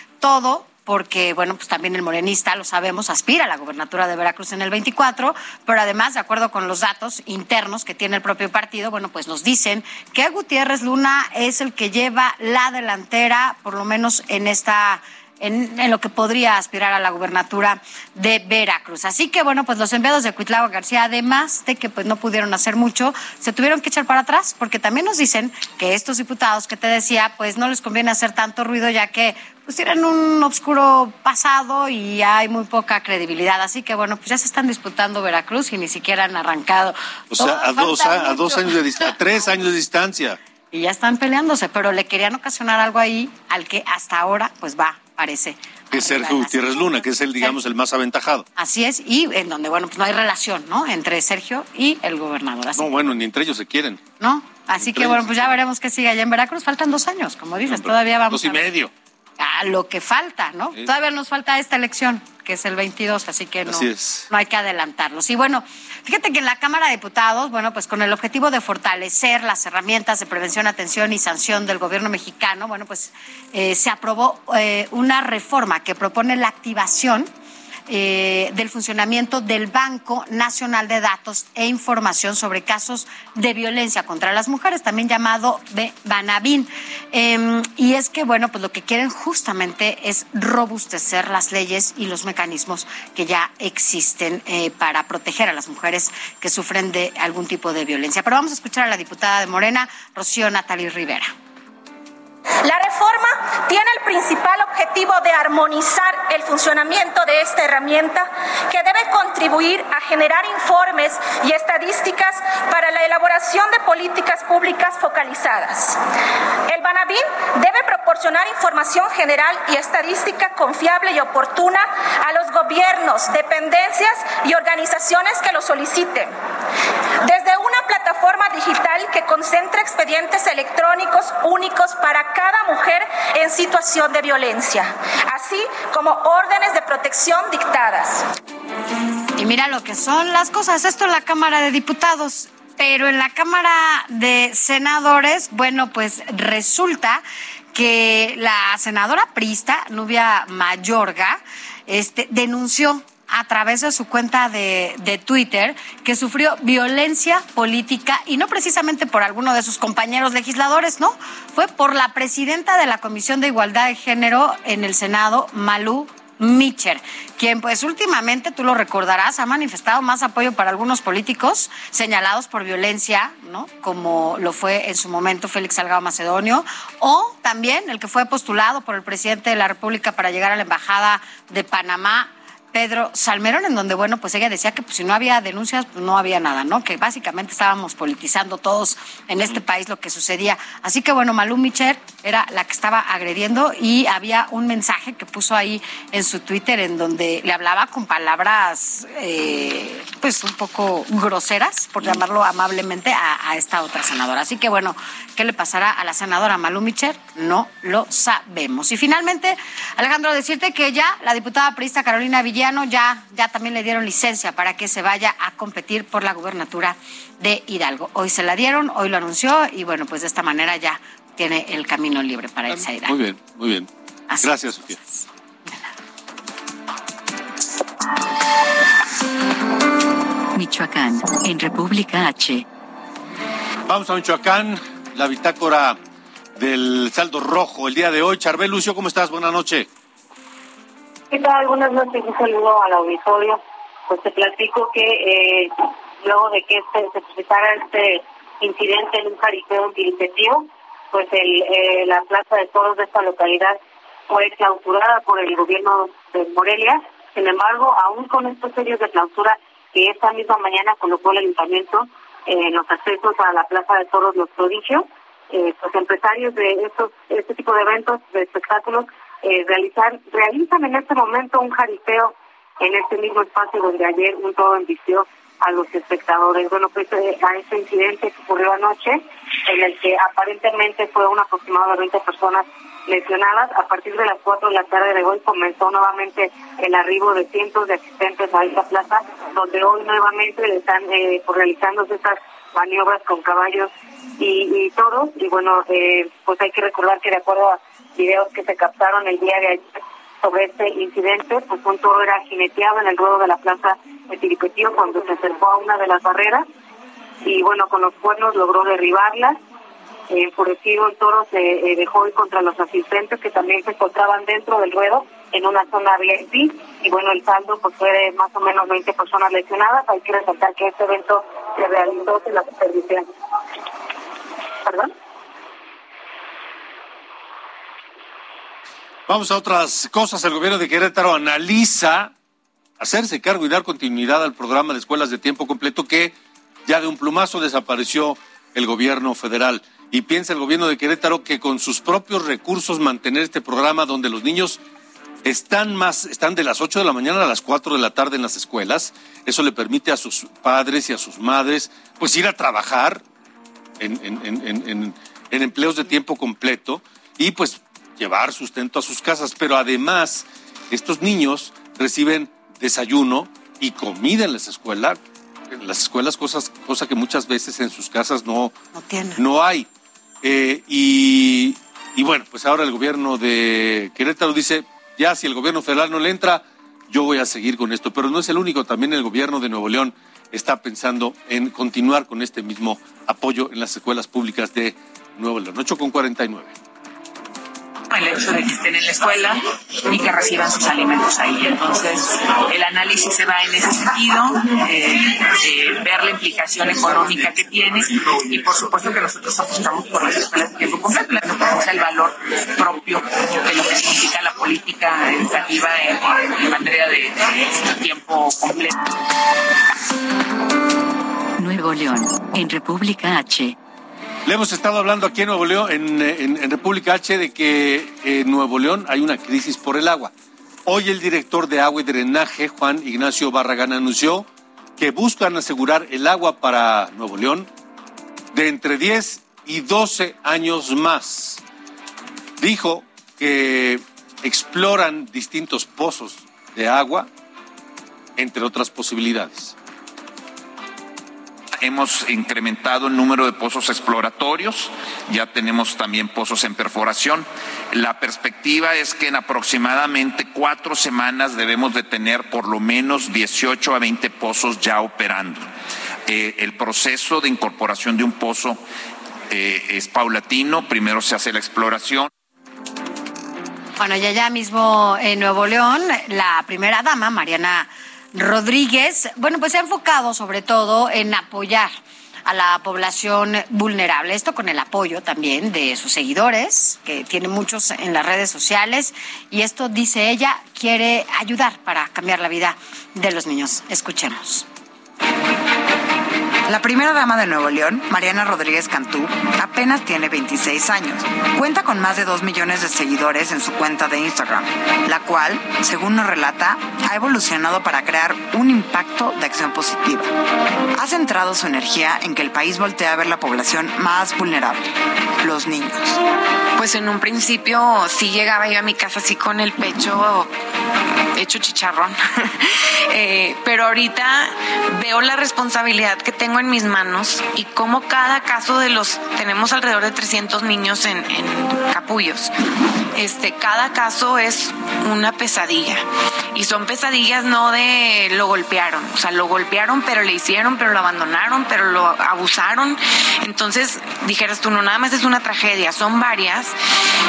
Todo porque, bueno, pues también el morenista, lo sabemos, aspira a la gobernatura de Veracruz en el 24, pero además, de acuerdo con los datos internos que tiene el propio partido, bueno, pues nos dicen que Gutiérrez Luna es el que lleva la delantera, por lo menos en esta en, lo que podría aspirar a la gubernatura de Veracruz. Así que bueno, pues los enviados de Cuitlava García, además de que pues no pudieron hacer mucho, se tuvieron que echar para atrás, porque también nos dicen que estos diputados que te decía, pues no les conviene hacer tanto ruido, ya que pues tienen un oscuro pasado y hay muy poca credibilidad. Así que bueno, pues ya se están disputando Veracruz y ni siquiera han arrancado. O sea, a dos, a, dos años de distancia, a tres años de distancia. Y ya están peleándose, pero le querían ocasionar algo ahí al que hasta ahora pues va parece. Que es Sergio Gutiérrez Luna, que es el, digamos, el más aventajado. Así es, y en donde, bueno, pues no hay relación, ¿no? Entre Sergio y el gobernador. no, bueno, ni entre ellos se quieren. No, así que, bueno, pues ya veremos qué sigue allá en Veracruz. Faltan dos años, como dices, todavía vamos. Dos y medio. A lo que falta, ¿no? Todavía nos falta esta elección, que es el 22, así que no, no hay que adelantarlos. Y bueno, Fíjate que en la Cámara de Diputados, bueno, pues con el objetivo de fortalecer las herramientas de prevención, atención y sanción del gobierno mexicano, bueno, pues eh, se aprobó eh, una reforma que propone la activación eh, del funcionamiento del Banco Nacional de Datos e Información sobre casos de violencia contra las mujeres, también llamado Banabin. Em, y es que, bueno, pues lo que quieren justamente es robustecer las leyes y los mecanismos que ya existen eh, para proteger a las mujeres que sufren de algún tipo de violencia. Pero vamos a escuchar a la diputada de Morena, Rocío Natalie Rivera. La reforma tiene el principal objetivo de armonizar el funcionamiento de esta herramienta que debe contribuir a generar informes y estadísticas para la elaboración de políticas públicas focalizadas. El Banabin debe proporcionar información general y estadística confiable y oportuna a los gobiernos, dependencias y organizaciones que lo soliciten. Desde una plataforma digital que concentra expedientes electrónicos únicos para cada mujer en situación de violencia, así como órdenes de protección dictadas. Y mira lo que son las cosas. Esto en la Cámara de Diputados. Pero en la Cámara de Senadores, bueno, pues resulta que la senadora Prista, Nubia Mayorga, este, denunció a través de su cuenta de, de, Twitter que sufrió violencia política y no precisamente por alguno de sus compañeros legisladores, ¿no? Fue por la presidenta de la Comisión de Igualdad de Género en el Senado, Malú Mitcher, quien pues últimamente, tú lo recordarás, ha manifestado más apoyo para algunos políticos señalados por violencia, ¿no? Como lo fue en su momento Félix Salgado Macedonio, o también el que fue postulado por el presidente de la República para llegar a la Embajada de Panamá, Pedro Salmerón, en donde, bueno, pues ella decía que pues, si no había denuncias, pues no había nada, ¿no? Que básicamente estábamos politizando todos en este país lo que sucedía. Así que, bueno, Malú Micher era la que estaba agrediendo y había un mensaje que puso ahí en su Twitter en donde le hablaba con palabras, eh, pues un poco groseras, por llamarlo amablemente, a, esta otra senadora. Así que, bueno, ¿qué le pasará a la senadora Malú Micher? No lo sabemos. Y finalmente, Alejandro, decirte que ya la diputada priista Carolina Villa ya, ya también le dieron licencia para que se vaya a competir por la gubernatura de Hidalgo. Hoy se la dieron, hoy lo anunció y bueno, pues de esta manera ya tiene el camino libre para irse a. Muy bien, muy bien. Gracias, Sofía. Michoacán, en República H. Vamos a Michoacán, la bitácora del saldo rojo el día de hoy. Charbel Lucio, ¿cómo estás? Buenas noches. ¿Qué tal? Buenas noches, un saludo al auditorio. Pues te platico que eh, luego de que este, se presentara este incidente en un jaripeo antiincendio, pues el, eh, la plaza de toros de esta localidad fue clausurada por el gobierno de Morelia. Sin embargo, aún con estos serios de clausura, que esta misma mañana colocó el ayuntamiento en los accesos a la Plaza de Toros Los Prodigios. Eh, los empresarios de estos este tipo de eventos, de espectáculos, eh, realizar, realizan en este momento un jaripeo en este mismo espacio donde ayer un todo embistió a los espectadores. Bueno, pues eh, a este incidente que ocurrió anoche, en el que aparentemente fue un aproximado de 20 personas lesionadas, a partir de las 4 de la tarde de hoy comenzó nuevamente el arribo de cientos de asistentes a esta plaza, donde hoy nuevamente están eh, realizando estas maniobras con caballos y, y toros. Y bueno, eh, pues hay que recordar que de acuerdo a videos que se captaron el día de ayer sobre este incidente, pues un toro era jineteado en el ruedo de la plaza de Tiripetío cuando se acercó a una de las barreras y bueno, con los cuernos logró derribarlas. Enfurecido el toro se eh, dejó ir contra los asistentes que también se encontraban dentro del ruedo en una zona VIP y bueno, el saldo pues fue de más o menos 20 personas lesionadas. Hay que resaltar que este evento se realizó sin la supervisión. ¿Perdón? Vamos a otras cosas. El gobierno de Querétaro analiza hacerse cargo y dar continuidad al programa de escuelas de tiempo completo que ya de un plumazo desapareció el gobierno federal. Y piensa el gobierno de Querétaro que con sus propios recursos mantener este programa donde los niños están más, están de las 8 de la mañana a las 4 de la tarde en las escuelas. Eso le permite a sus padres y a sus madres pues ir a trabajar en, en, empleos de tiempo completo y pues llevar sustento a sus casas, pero además estos niños reciben desayuno y comida en las escuelas, en las escuelas cosas, cosa que muchas veces en sus casas no, no, hay. Eh, y, y bueno, pues ahora el gobierno de Querétaro dice, ya si el gobierno federal no le entra, yo voy a seguir con esto. Pero no es el único, también el gobierno de Nuevo León está pensando en continuar con este mismo apoyo en las escuelas públicas de Nuevo León. 8 con 49 el hecho de que estén en la escuela y que reciban sus alimentos ahí. Entonces, el análisis se va en ese sentido, eh, ver la implicación económica que tiene y por supuesto que nosotros apostamos por las escuelas de tiempo completo, le el valor propio de lo que significa la política educativa en, materia de tiempo completo. Nuevo León, en República H. Le hemos estado hablando aquí en Nuevo León, en, República H, de que en Nuevo León hay una crisis por el agua. Hoy el director de agua y drenaje, Juan Ignacio Barragán, anunció que buscan asegurar el agua para Nuevo León de entre 10 y 12 años más. Dijo que exploran distintos pozos de agua, entre otras posibilidades hemos incrementado el número de pozos exploratorios, ya tenemos también pozos en perforación. La perspectiva es que en aproximadamente cuatro semanas debemos de tener por lo menos 18 a 20 pozos ya operando. Eh, el proceso de incorporación de un pozo eh, es paulatino, primero se hace la exploración. Bueno, ya ya mismo en Nuevo León, la primera dama, Mariana Rodríguez, bueno, pues se ha enfocado sobre todo en apoyar a la población vulnerable. Esto con el apoyo también de sus seguidores, que tiene muchos en las redes sociales. Y esto, dice ella, quiere ayudar para cambiar la vida de los niños. Escuchemos. La primera dama de Nuevo León, Mariana Rodríguez Cantú, apenas tiene 26 años. Cuenta con más de 2 millones de seguidores en su cuenta de Instagram, la cual, según nos relata, ha evolucionado para crear un impacto de acción positiva. Ha centrado su energía en que el país voltee a ver la población más vulnerable, los niños. Pues en un principio sí llegaba yo a mi casa así con el pecho hecho chicharrón, eh, pero ahorita veo la responsabilidad que tengo en mis manos y como cada caso de los, tenemos alrededor de 300 niños en, capullos, este, cada caso es una pesadilla y son pesadillas no de lo golpearon, o sea, lo golpearon pero le hicieron, pero lo abandonaron, pero lo abusaron, entonces dijeras tú, no, nada más es una tragedia, son varias